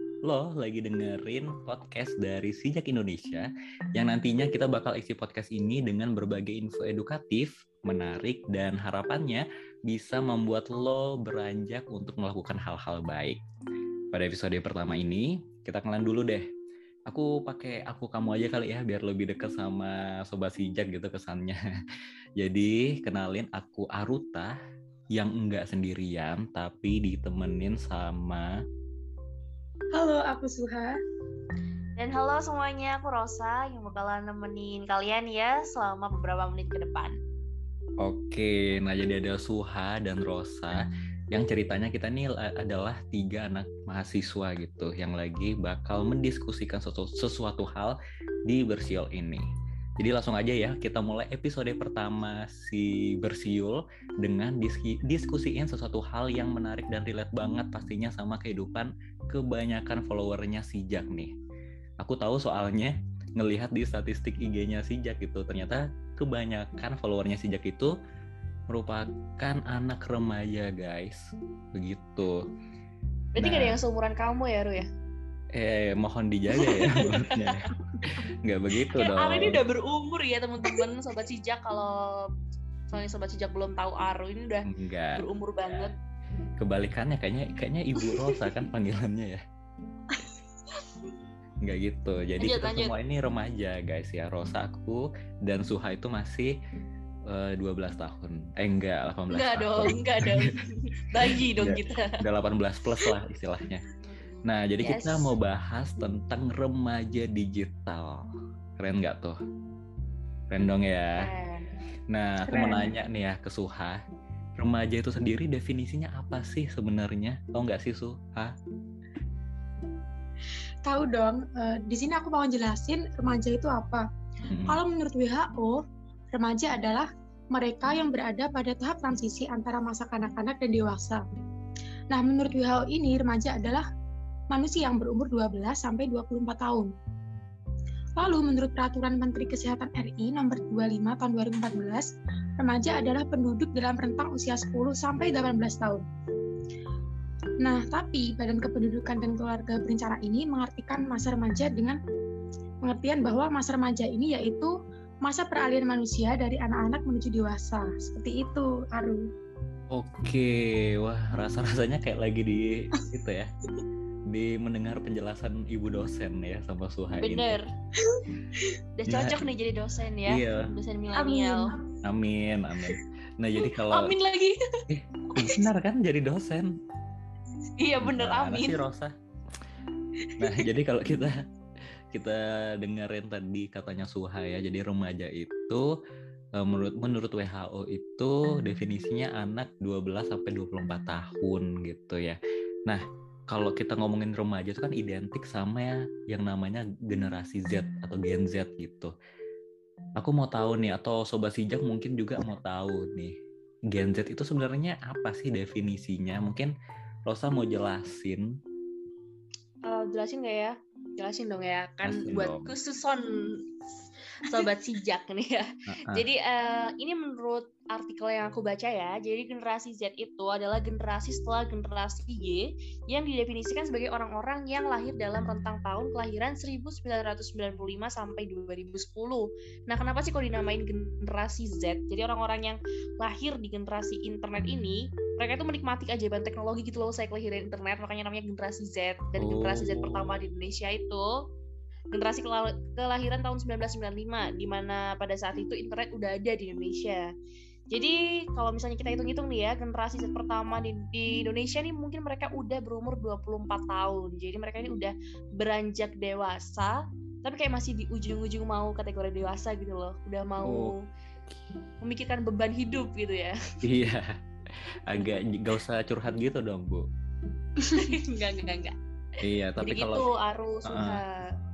Lo lagi dengerin podcast dari Sijak Indonesia yang nantinya kita bakal isi podcast ini dengan berbagai info edukatif, menarik, dan harapannya bisa membuat lo beranjak untuk melakukan hal-hal baik. Pada episode pertama ini, kita kenalan dulu deh. Aku pakai aku kamu aja kali ya biar lebih dekat sama sobat sijak gitu kesannya. Jadi kenalin aku Aruta yang enggak sendirian tapi ditemenin sama Halo, aku Suha. Dan halo semuanya, aku Rosa yang bakalan nemenin kalian ya selama beberapa menit ke depan. Oke, nah jadi ada Suha dan Rosa yang ceritanya kita nih adalah tiga anak mahasiswa gitu yang lagi bakal mendiskusikan sesuatu, sesuatu hal di Bersiul ini. Jadi langsung aja ya kita mulai episode pertama si Bersiul dengan diski, diskusiin sesuatu hal yang menarik dan relate banget pastinya sama kehidupan kebanyakan followernya si Jack nih. Aku tahu soalnya ngelihat di statistik IG-nya si Jack itu ternyata kebanyakan followernya si Jack itu merupakan anak remaja guys. Begitu. Berarti nah, gak ada yang seumuran kamu ya Ru ya? eh mohon dijaga ya. Nggak begitu ya, dong. Aru ini udah berumur ya teman-teman sobat sijak kalau soalnya sobat sijak belum tahu Aru ini udah Enggak. berumur banget. Kebalikannya kayaknya kayaknya Ibu Rosa kan panggilannya ya. Enggak gitu. Jadi lanjut, kita lanjut. semua ini remaja guys ya. Rosa aku dan Suha itu masih uh, 12 tahun. Eh enggak, 18 enggak tahun. dong, enggak dong. Bayi dong enggak, kita. Udah 18 plus lah istilahnya. Nah, jadi yes. kita mau bahas tentang remaja digital. Keren nggak tuh? Keren dong ya. Keren. Nah, aku mau nanya nih ya ke Suha. Remaja itu sendiri definisinya apa sih sebenarnya? Tahu nggak sih Suha? Tahu dong. Uh, di sini aku mau jelasin remaja itu apa. Hmm. Kalau menurut WHO, remaja adalah mereka yang berada pada tahap transisi antara masa kanak-kanak dan dewasa. Nah, menurut WHO ini remaja adalah manusia yang berumur 12 sampai 24 tahun. Lalu menurut Peraturan Menteri Kesehatan RI nomor 25 tahun 2014, remaja adalah penduduk dalam rentang usia 10 sampai 18 tahun. Nah, tapi Badan Kependudukan dan Keluarga Berencana ini mengartikan masa remaja dengan pengertian bahwa masa remaja ini yaitu masa peralihan manusia dari anak-anak menuju dewasa. Seperti itu, Aru. Oke, wah rasa-rasanya kayak lagi di itu ya di mendengar penjelasan ibu dosen ya sama Suha Bener. Udah nah, cocok nih jadi dosen ya. Iya. Dosen milenial. Amin, amin. Nah jadi kalau Amin lagi. eh, benar kan jadi dosen. Iya bener, nah, amin. Sih, Rosa. Nah jadi kalau kita kita dengerin tadi katanya Suha ya, jadi remaja itu eh, menurut menurut WHO itu definisinya anak 12 sampai 24 tahun gitu ya. Nah, kalau kita ngomongin remaja itu kan identik sama ya yang namanya generasi Z atau Gen Z gitu. Aku mau tahu nih atau sobat sijak mungkin juga mau tahu nih Gen Z itu sebenarnya apa sih definisinya? Mungkin Rosa mau jelasin. Uh, jelasin gak ya? Jelasin dong ya. Kan jelasin buat dong. khususon sobat sijak nih ya. Uh -uh. Jadi uh, ini menurut artikel yang aku baca ya, jadi generasi Z itu adalah generasi setelah generasi Y yang didefinisikan sebagai orang-orang yang lahir dalam rentang tahun kelahiran 1995 sampai 2010. Nah, kenapa sih kok dinamain generasi Z? Jadi orang-orang yang lahir di generasi internet ini, mereka itu menikmati keajaiban teknologi gitu loh, saya kelahiran internet, makanya namanya generasi Z. Dan generasi Z pertama di Indonesia itu generasi kelahiran tahun 1995 di mana pada saat itu internet udah ada di Indonesia. Jadi kalau misalnya kita hitung-hitung nih ya, generasi Z pertama di, di Indonesia nih mungkin mereka udah berumur 24 tahun. Jadi mereka ini udah beranjak dewasa, tapi kayak masih di ujung-ujung mau kategori dewasa gitu loh. Udah mau oh. memikirkan beban hidup gitu ya. Iya. Agak gak usah curhat gitu dong, Bu. enggak, enggak, enggak. Iya, tapi Jadi kalau gitu, Arus, uh,